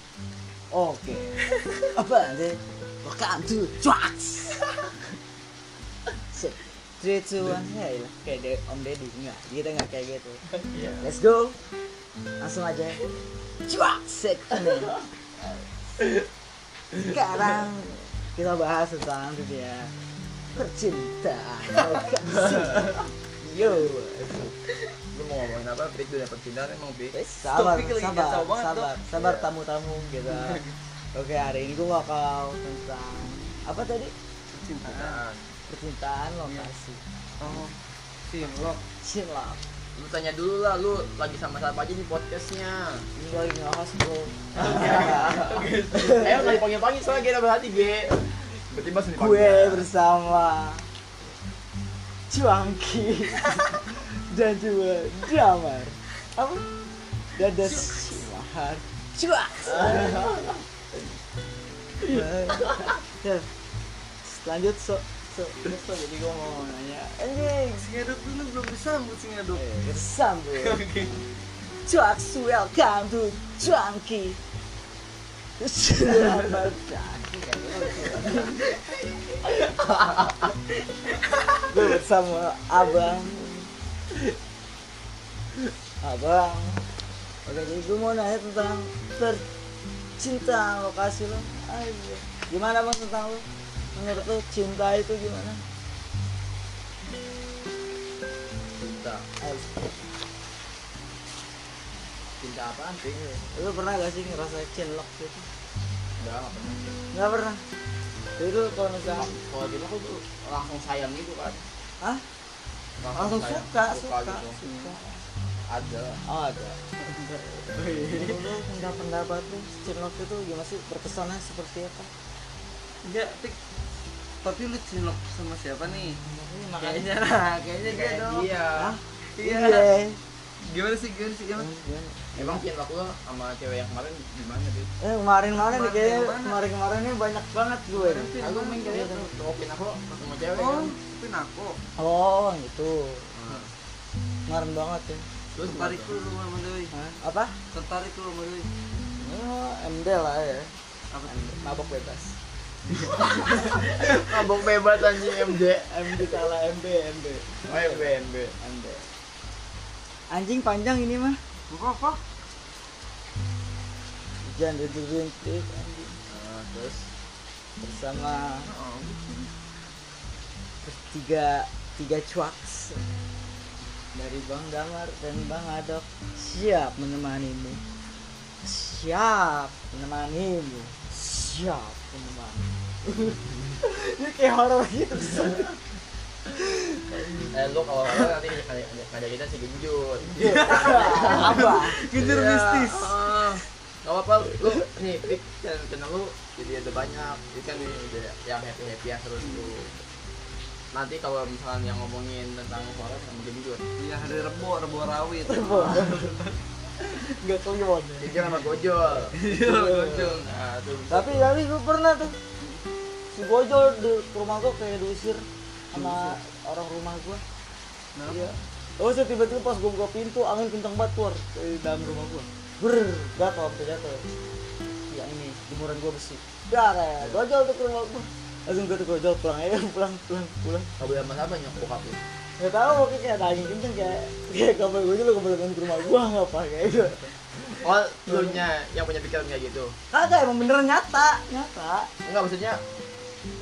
ready? Welcome to Drugs. Sip. Three, two, one, hey lah kayak de Om Deddy nggak? Kita nggak kayak gitu. Iya. Let's go. Langsung aja. Drugs. Sip. Sekarang kita bahas tentang dunia percintaan. Welcome to- Yo, Lu mau ngomongin apa? Big dunia percintaan emang big. Wes, sabar, Topik lagi sabar, kacau banget, sabar, Dok. sabar Iya. tamu-tamu gitu. Oke, hari ini gua bakal tentang apa tadi? Ah. Percintaan. Percintaan Iya. lokasi. Oh, sinlok. Cinlok. Lu tanya dulu lah, lu lagi sama siapa aja di podcastnya? Ini gua lagi ngehost bro. Ayo lagi pagi-pagi soalnya kita berhati ge. Berarti pas gue bersama Cuangki dan juga Damar. Apa? Dan Damar. Cuak. Eh, Lanjut so so so jadi gue mau nanya. Anjing. Singadop dulu belum disambut singadop. Eh, Bersambung. Oke. Jocks, welcome to Junkie. Selamat pagi. Gue bersama abang. Abang. Oke, jadi gue mau nanya tentang percintaan lokasi lo. Aja. Gimana bang tentang lo? Menurut lo cinta itu gimana? cinta. Ayo, Cinta apaan sih? Lo pernah gak sih ngerasa cinlok gitu? Enggak, enggak pernah. Nggak pernah. Itu kalau misalnya Kalau gitu aku tuh langsung sayang gitu kan. Hah? Langsung sayang, suka, suka, gitu. suka. Ada. lah. Oh, ada. Dulu pendapat-pendapat tuh Cirnok itu gimana sih berkesannya seperti apa? Ya, tik. Tapi lu sinlok sama siapa nih? Ini Kayaknya, makanya. kayaknya dia Kayak dong. dia. Hah? Iya. Iya. Gimana sih, gimana sih? Gimana? Emang cinta aku sama cewek yang kemarin gimana sih? Eh kemarin-kemarin nih Kemarin kayaknya yang mana? kemarin-kemarin ini banyak banget gue. nih. Kemarin Aku main kayaknya tuh ngokin aku sama cewek Oh, kan. pin aku. Oh gitu. Nah, Kemarin banget ya. Terus Tertarik gimana lu tuh? sama Doi. Hah? Apa? Tertarik lu sama Doi. Oh, MD lah ya. Apa tuh? MD. Mabok bebas. Mabok bebas anjing MJ. MD kalah MD MD Oh, MB MB. MD. Anjing panjang ini mah. Apa apa? Jangan dirintik anjing. Nah, terus bersama Oh, tiga tiga cuaks dari Bang Damar dan Bang Adok siap menemanimu siap menemanimu siap menemanimu ini kayak horor gitu eh lu kalau kalau nanti ada kita sih genjut. apa Genjer Iya, mistis. ah. Gak apa-apa lu nih Vic channel channel lu jadi ada banyak itu kan nih udah yang happy happy yang terus lu nanti kalau misalnya yang ngomongin tentang horor sama genjut Iya, hari Rebo, Rebo Rawit. nggak kliwon ya. jadi sama gojol Iya, gojol. nah tuh tapi tapi gue pernah tuh si Gojol di rumah gue kayak diusir sama orang rumah gue Kenapa? Iya. Oh, saya tiba-tiba pas gue buka pintu, angin kencang banget keluar dari dalam rumah gue. Ber, jatuh, hampir jatuh. Ya ini, jemuran gue besi. Dar, ya, gojol tuh ke rumah gue. Langsung gue tuh gojol pulang aja, pulang, pulang, pulang. kabel sama siapa nyok bokap lu Gak tau, pokoknya kayak ada angin kencang kayak kayak kabel gue juga kebetulan ke rumah gue nggak pakai kayak gitu. oh lu nya yang punya pikiran kayak gitu Kagak emang beneran nyata, nyata. enggak maksudnya